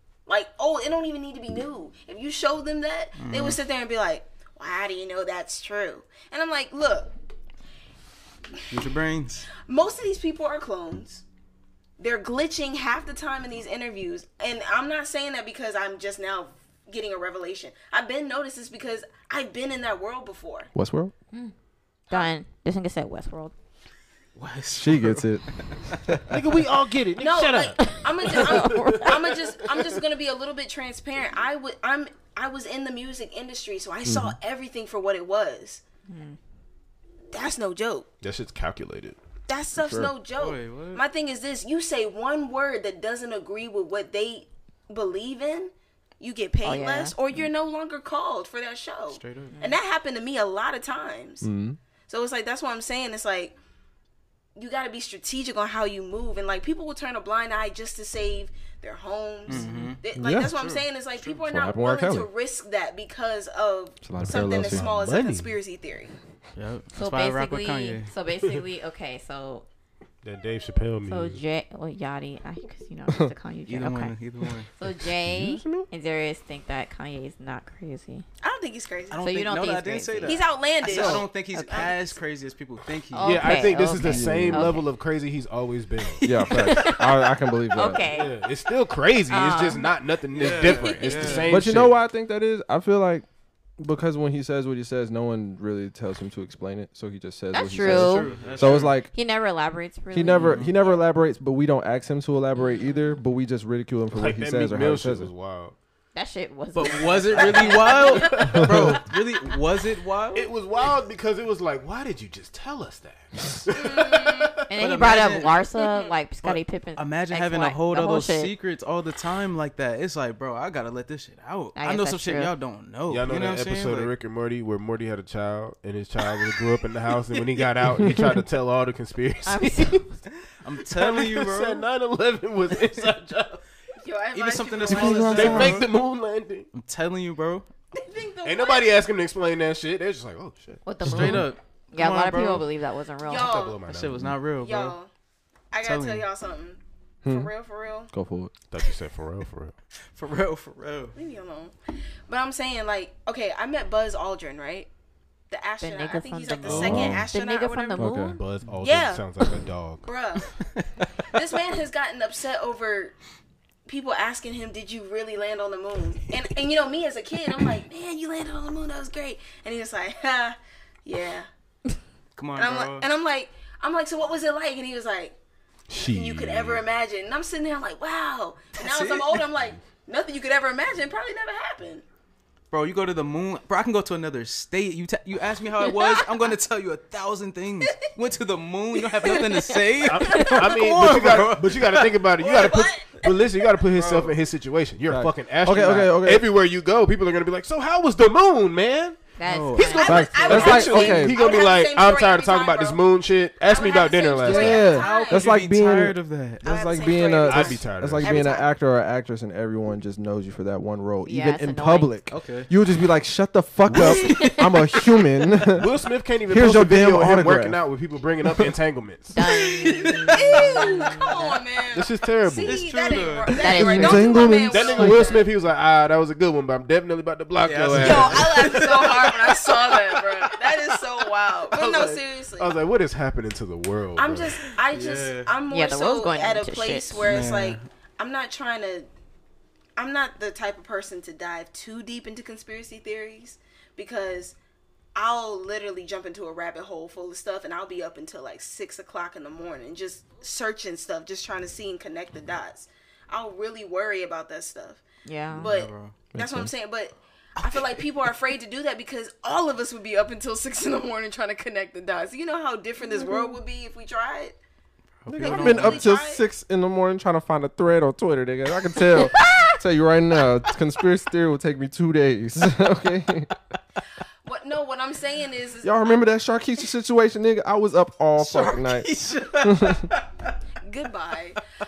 like oh, it don't even need to be new. If you showed them that, they would sit there and be like, "Why do you know that's true?" And I'm like, look, Use your brains. most of these people are clones. They're glitching half the time in these interviews. And I'm not saying that because I'm just now getting a revelation. I've been noticed this because I've been in that world before. Westworld, Done. This nigga said Westworld. she gets it. Nigga, we all get it. No, like, I'm gonna just, I'm, I'm just, I'm just gonna be a little bit transparent. I would, I'm, I was in the music industry, so I saw everything for what it was. That's no joke. That shit's calculated. That stuff's no joke. Wait, what? My thing is this: you say one word that doesn't agree with what they believe in, you get Oh, paid yeah. less, or Mm. you're no longer called for that show. Straight up. And that happened to me a lot of times. Mm-hmm. So it's like that's what I'm saying. It's like you got to be strategic on how you move, and like people will turn a blind eye just to save their homes. Mm-hmm. They- like Yeah. that's what I'm saying. It's like people are what not happened with R. willing to Kelly. risk that because of lot of something parallels as here. small as a Money. conspiracy theory. Yep. That's So why I rock with Kanye. basically, so basically, okay, so That Dave Chappelle so music. Jay, well Yachty, because you know I used to call you Jay. Either Okay, one, either one. so Jay and Darius think that Kanye is not crazy. I don't think he's crazy. I don't So you think, don't no, think I he's didn't say crazy? that. He's outlandish. I said I don't think he's Okay. as crazy as people think he is. Oh. Yeah, I Okay, think this is okay. the same Yeah. level of crazy he's always been. Yeah, facts. I, I can believe that. Okay, Yeah, it's still crazy. it's Uh-huh. just not nothing that's different. It's the same. But you shit. know why I think that is? I feel like because when he says what he says, no one really tells him to explain it, so he just says what that's he true. True, says. that's So true. it's like He never elaborates. Really. he never he never elaborates, but we don't ask him to elaborate either. But we just ridicule him for Like what he that says Meek or how Mill he shit says was it. wild. That shit was. But was it really wild, bro? Really, was it wild? It was wild because it was like, why did you just tell us that? and then but he brought up imagine- Mm-hmm. Larsa, like Scottie Pippen. Imagine having to hold all those secrets all the time like that. It's like, bro, I gotta let this shit out. I I, guess know some that's shit true. y'all don't know. Y'all know you know that what episode I'm saying? of Like, Rick and Morty where Morty had a child and his child was- grew up in the house and when he got out, he tried to tell all the conspiracies. I'm telling you, said bro. 9/11 was inside job. Yo, I Even advise something people as to small watch as They that. faked the moon landing. I'm telling you, bro. it. Think the Ain't what? nobody asked him to explain that shit. They're just like, oh shit. With the Straight moon. up. Yeah, Come a on, lot of bro. people believe that wasn't real. That blew Yo, my Oh, That nose. shit was not real, bro. yo, I gotta Telling tell you. y'all something. For Hmm? real, for real. Go for it. Thought you said for real, for real. For real, for real. Leave me alone. But I'm saying, like, okay, I met Buzz Aldrin, right? The The astronaut. I nigga think from he's the like the moon. second The astronaut or nigga from whatever. the Okay. moon. Buzz Aldrin Yeah. sounds like a dog. Bruh. this man has gotten upset over people asking him, Did you really land on the moon? And and you know, me as a kid, I'm like, Man, you landed on the moon, that was great. And he was like, Ha, yeah. Come on, And I'm bro. like and I'm like I'm like, so what was it like? And he was like, She. You could ever imagine. And I'm sitting there I'm like, Wow. And now That's as I'm it? older, I'm like, nothing you could ever imagine probably never happened. bro, you go to the moon. Bro, I can go to another state. You ta you ask me how it was. I'm gonna tell you a thousand things. Went to the moon. You don't have nothing to say. I mean, but you got but you got to think about it. You got to put but listen, you got to put himself in his situation. You're a Facts. fucking astronaut. Okay, okay, okay. Everywhere you go, people are going to be like, "So how was the moon, man?" That's No. facts. Oh. I would- I would That's have like- the same- okay. He I would going to be have the like, same "I'm story tired every of talking time, about this bro. moon shit. Ask I me would have about the dinner same last story. night." Yeah, time. that's You'd like be being. tired of that. That's have like the same being story a. every That's, I'd be tired of that's that like shit. being an Every time. actor or actress, and everyone just knows you for that one role, Yeah, even it's in annoying. public. Okay. You would just be like, "Shut the fuck up! I'm a human." Will Smith can't even Here's post your a video damn of him autograph. working out with people bringing up entanglements. Come on, man. this is terrible. See, true, that ain't though. right. That That is ain't right. Don't do true. my man that Will nigga like Will that. Smith, he was like, "Ah, that was a good one, but I'm definitely about to block Yeah, your that's- ass." Yo, I laughed so hard when I saw that, bro. That is so wild. But no, seriously. I was like, "What is happening to the world?" I'm bro?" just, I just, Yeah. I'm more Yeah, the world's so going at a into place shit. where it's Man. like, I'm not trying to, I'm not the type of person to dive too deep into conspiracy theories because I'll literally jump into a rabbit hole full of stuff and I'll be up until like six o'clock in the morning just searching stuff, just trying to see and connect the dots. I'll really worry about that stuff. Yeah. But bro. that's what I'm saying. But I feel like people are afraid to do that because all of us would be up until six in the morning trying to connect the dots. You know how different this world would be if we tried. I've been up till six in the morning trying to find a thread on Twitter, nigga. I can tell. tell you right now, conspiracy theory will take me two days. okay. What? No, what I'm saying is, is Y'all remember that Sharkeisha situation, nigga? I was up all fucking night. goodbye.